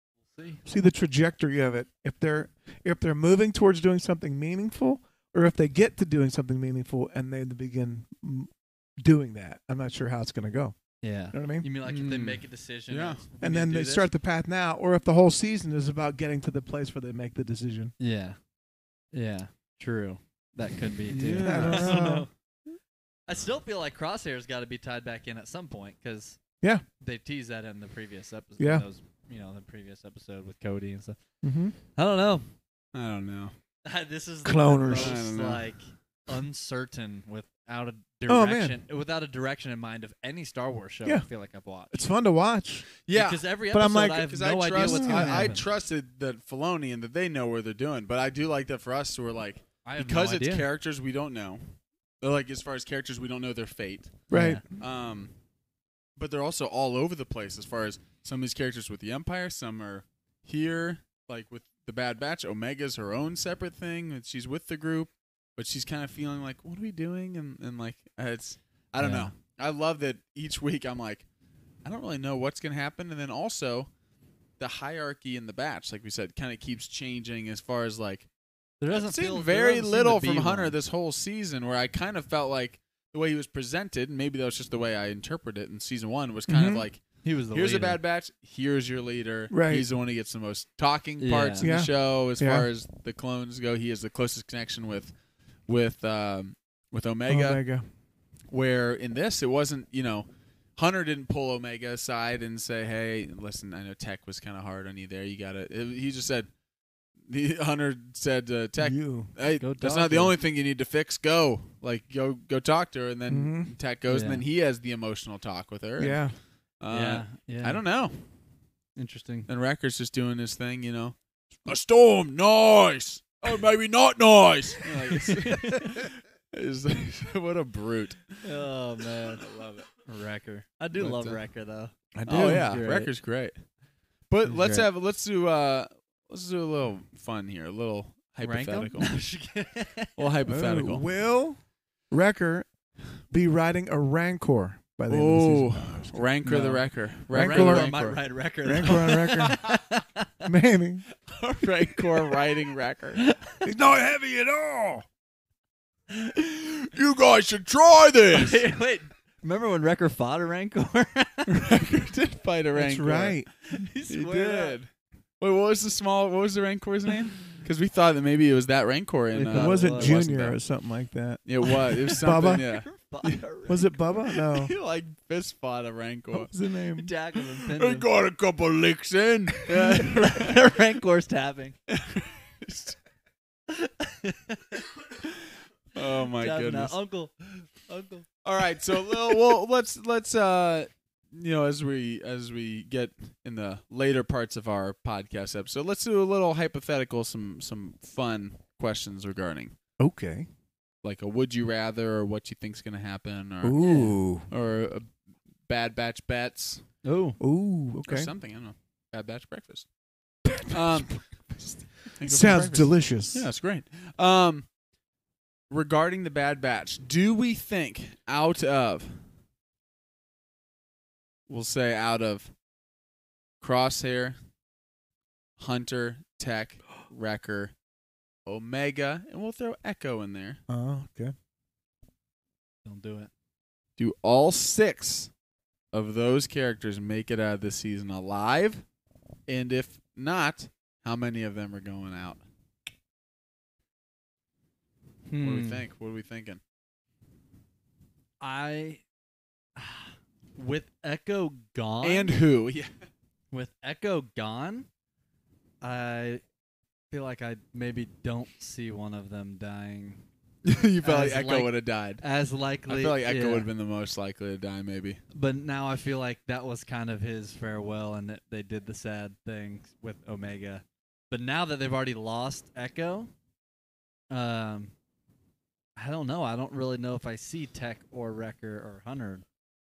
we'll see. see the trajectory of it. If they're if they're moving towards doing something meaningful, or if they get to doing something meaningful and they begin mm, doing that, I'm not sure how it's going to go. Yeah. You know what I mean? You mean like if they Mm. make a decision? Yeah. it's, we And need to then do they this? start the path now, or if the whole season is about getting to the place where they make the decision. Yeah. Yeah. True. That could be too. Yeah. I don't know. I still feel like Crosshair's got to be tied back in at some point because Yeah. they teased that in the previous episode. Yeah. Those, you know, the previous episode with Cody and stuff. Mm-hmm. I don't know. I don't know. this is the Cloners. I don't most know. like uncertain without a Oh, man. direction without a direction in mind of any Star Wars show. I Yeah. feel like I've watched. It's fun to watch. Yeah, because every episode But I'm like- I have because no I idea trust what's going to I, I happen. trusted that Filoni and that they know where they're doing, but I do like that for us we're like I have no because it's idea. characters we don't know. They're like as far as characters we don't know their fate. Right. Um, but they're also all over the place as far as some of these characters with the Empire, some are here, like with the Bad Batch. Omega's her own separate thing, and she's with the group, but she's kind of feeling like, what are we doing? And, and like, uh, it's, I don't Yeah. know. I love that each week I'm like, I don't really know what's going to happen. And then also, the hierarchy in the batch, like we said, kind of keeps changing as far as like, There I've doesn't seen feel there very doesn't seem to little be from Hunter one. this whole season, where I kind of felt like the way he was presented, and maybe that was just the way I interpret it in season one, was kind Mhm. of like, He was Mm-hmm. the here's leader. a bad batch, here's your leader. Right. He's the one who gets the most talking parts Yeah. in Yeah. the show as Yeah. far as the clones go. He has the closest connection with with um, with Omega, Omega. where in this it wasn't, you know, Hunter didn't pull Omega aside and say, "Hey, listen, I know Tech was kind of hard on you there. You got to." He just said, the, "Hunter said to Tech, You. Hey, Go that's talk not the to her. only thing you need to fix. Go, like, go, go talk to her, and then Tech goes, and Mm-hmm. Yeah. then he has the emotional talk with her. Yeah. And, uh, yeah, yeah. I don't know. Interesting. And Wrecker's just doing his thing, you know. A storm, nice. Oh, maybe not nice. Like, it's- it's- what a brute. Oh man, I love it. Wrecker. I do But, love uh, Wrecker though. I do. Oh yeah, Great. Wrecker's great. But He's let's great. have let's do uh let's do a little fun here, a little Rank 'em? hypothetical, No, she- a Oh, little hypothetical. Ooh, will Wrecker be riding a Rancor by the end Oh, of the season? Ranker No. the Wrecker. Ranker Wrecker the might ride Wrecker. Rancor on Wrecker. Maybe. Rancor riding Wrecker. He's not heavy at all. You guys should try this. wait, wait. Remember when Wrecker fought a Rancor? Wrecker did fight a Rancor. That's right. he He squared up. did. Wait, what was the small? What was the Rancor's name? Because we thought that maybe it was that Rancor. In, It uh, it wasn't it wasn't Junior that. or something like that. It was. It was something. Bubba? Yeah. Fought a Was it Bubba? No. he like fist fought a Rancor. What was the Rancor. name? Tackled and pinned I got a couple licks in. Yeah. him. Rancor's tapping. oh my Tapping out. goodness. Uncle. Uncle. All right, so Lil, well, let's let's uh, you know, as we as we get in the later parts of our podcast episode, let's do a little hypothetical, some some fun questions regarding Okay. like a would you rather or what you think's gonna happen or Ooh. or a bad batch bets Oh. Ooh. or Okay. something. I don't know. Bad batch breakfast. um, Think of Sounds breakfast. delicious. Yeah, that's great. Um, regarding the Bad Batch, do we think out of, we'll say out of Crosshair, Hunter, Tech, Wrecker, Omega, and we'll throw Echo in there, Oh, okay. Don't do it. do all six of those characters make it out of this season alive? And if not, how many of them are going out? What do we Hmm. think? What are we thinking? I with Echo gone And who? Yeah. with Echo gone, I feel like I maybe don't see one of them dying you felt like As Echo like- would have died. as likely. I feel like Echo yeah. would have been the most likely to die, maybe. But now I feel like that was kind of his farewell, and that they did the sad thing with Omega. But now that they've already lost Echo, um, I don't know. I don't really know if I see Tech or Wrecker or Hunter